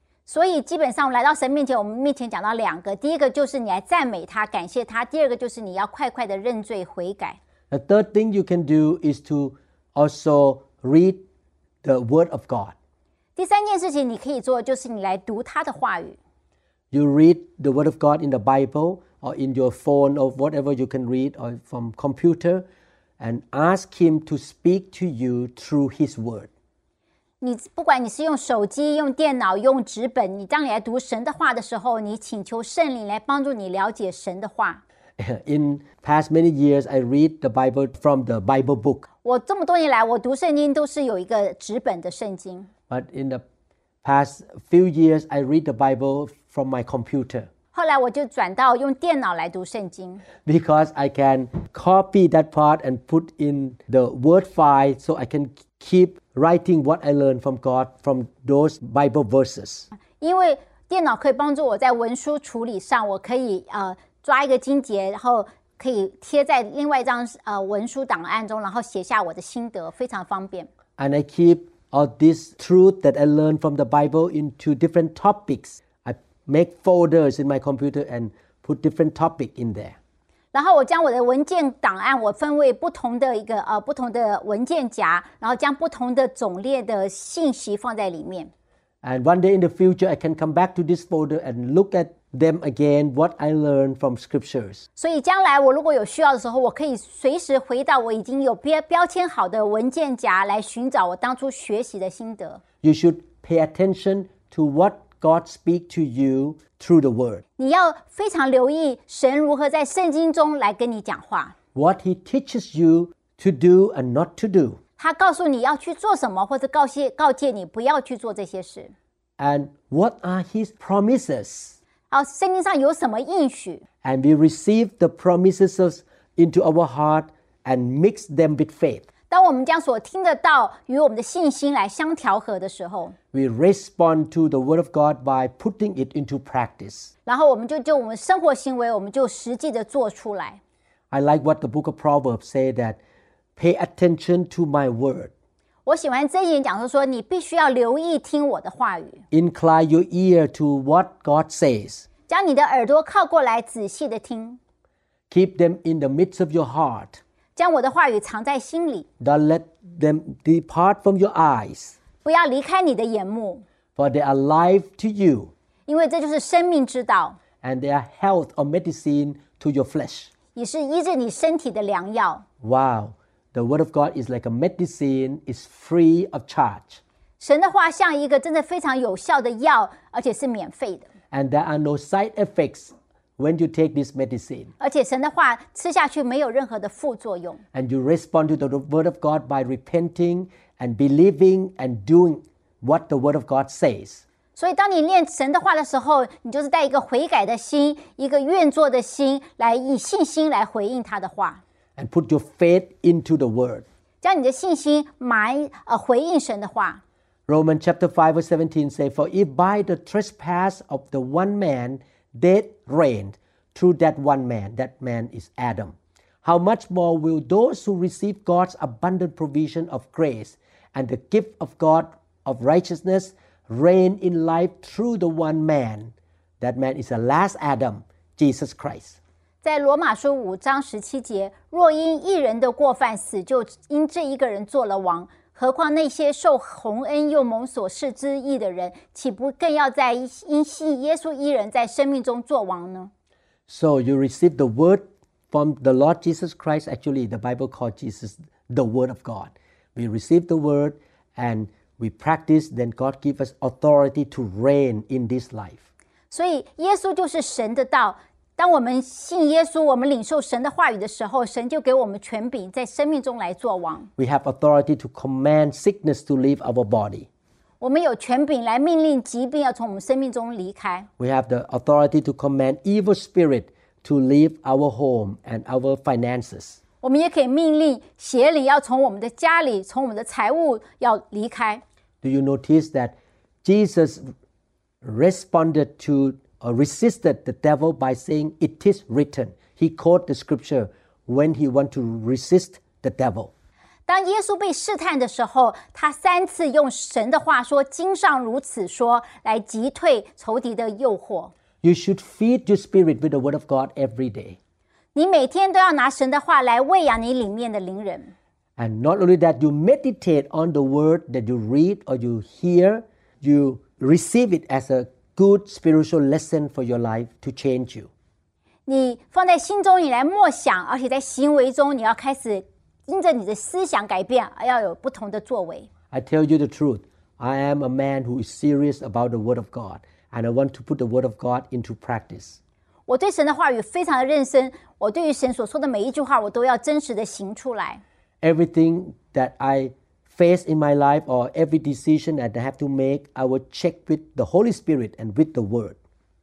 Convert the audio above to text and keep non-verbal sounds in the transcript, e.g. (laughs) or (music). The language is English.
所以基本上来到神面前，我们面前讲到两个，第一个就是你来赞美他、感谢他；第二个就是你要快快的认罪悔改。 The third thing you can do is to also read the Word of God. 第三件事情你可以做，就是你来读他的话语。 you read the word of god in the bible or in your phone or whatever you can read or from computer and ask him to speak to you through his word (laughs) 你不管你是用手机、用电脑、用纸本，你当你来读神的话的时候，你请求圣灵来帮助你了解神的话。 In past many years, I read the Bible from the Bible book, 我这么多年来，我读圣经都是有一个纸本的圣经。 but in the past few years, I read the Bible from my computer (laughs) 后来我就转到用电脑来读圣经， because I can copy that part and put in the word file so I can keep writing what I learned from God from those Bible verses. 因为电脑可以帮助我在文书处理上，我可以呃抓一个经节，然后可以贴在另外一张呃文书档案中，然后写下我的心得，非常方便。 and I keep all this truth that I learned from the Bible into different topics. I make folders in my computer and put different topic in there. 然后我将我的文件档案，我分为不同的一个呃不同的文件夹，然后将不同的种类的信息放在里面。 And one day in the future, I can come back to this folder and look at them again, what I learned from scriptures. 所以将来我如果有需要的时候，我可以随时回到我已经有标标签好的文件夹来寻找我当初学习的心得。 You should pay attention to what God speaks to you through the word, 你要非常留意神如何在圣经中来跟你讲话， what He teaches you to do and not to do, 他告诉你要去做什么，或者告诫告诫你不要去做这些事。 and what are His promises. 好，圣经上有什么应许？ and we receive the promises into our heart and mix them with faith. 当我们将所听得到与我们的信心来相调和的时候， We respond to the Word of God by putting it into practice. 然后我们就就我们生活行为，我们就实际的做出来。 I like what the book of Proverbs say that pay attention to my word. 我喜欢这一点讲说说，你必须要留意听我的话语， Incline your ear to what God says. 将你的耳朵靠过来，仔细的听， Keep them in the midst of your heart. 将我的话语藏在心里， Don't let them depart from your eyes, 不要离开你的眼目， for they are life to you, 因为这就是生命之道， and they are health or medicine to your flesh. 也是医治你身体的良药。 Wow, the Word of God is like a medicine, it's free of charge, 神的话像一个真的非常有效的药，而且是免费的， and there are no side effects when you take this medicine. 而且神的话吃下去没有任何的副作用。 And you respond to the Word of God by repenting and believing and doing what the Word of God says. 所以，当你念神的话的时候，你就是带一个悔改的心，一个愿做的心，来以信心来回应他的话， And put your faith into the Word. 将你的信心埋呃回应神的话。 Romans chapter 5 verse 17 say, For if by the trespass of the one man death reigned through that one man, that man is Adam, how much more will those who receive God's abundant provision of grace and the gift of God of righteousness reign in life through the one man? That man is the last Adam, Jesus Christ. 在罗马书五章十七节，若因一人的过犯死，就因这一个人做了王。何况那些受洪恩又蒙所赐之意的人，岂不更要在因信耶稣一人在生命中做王呢？ So you receive the word from the Lord Jesus Christ. Actually, the Bible called Jesus the Word of God. We receive the word and we practice, then God gives us authority to reign in this life. 所以，耶稣就是神的道。当我们信耶稣，我们领受神的话语的时候，神就给我们权柄，在生命中来做王。 We have authority to command sickness to leave our body. 我们有权柄来命令疾病要从我们生命中离开。 We have the authority to command evil spirit to leave our home and our finances. 我们也可以命令邪灵要从我们的家里、从我们的财物要离开。 Do you notice that Jesus responded to or resisted the devil by saying, It is written? He quoted the scripture when he wanted to resist the devil. 当耶稣被试探的时候，他三次用神的话说“经上如此说”来击退仇敌的诱惑。 You should feed your spirit with the word of God every day. 你每天都要拿神的话来喂养你里面的灵人。 And not only that, you meditate on the word that you read or you hear, you receive it as a good spiritual lesson for your life to change you. 你放在心中，你来默想，而且在行为中，你要开始因着你的思想改变，而要有不同的作为。 I tell you the truth. I am a man who is serious about the Word of God, and I want to put the Word of God into practice. 我对神的话语非常的认真，我对于神所说的每一句话，我都要真实的行出来。 Everything that I face in my life or every decision that I have to make, I will check with the Holy Spirit and with the Word.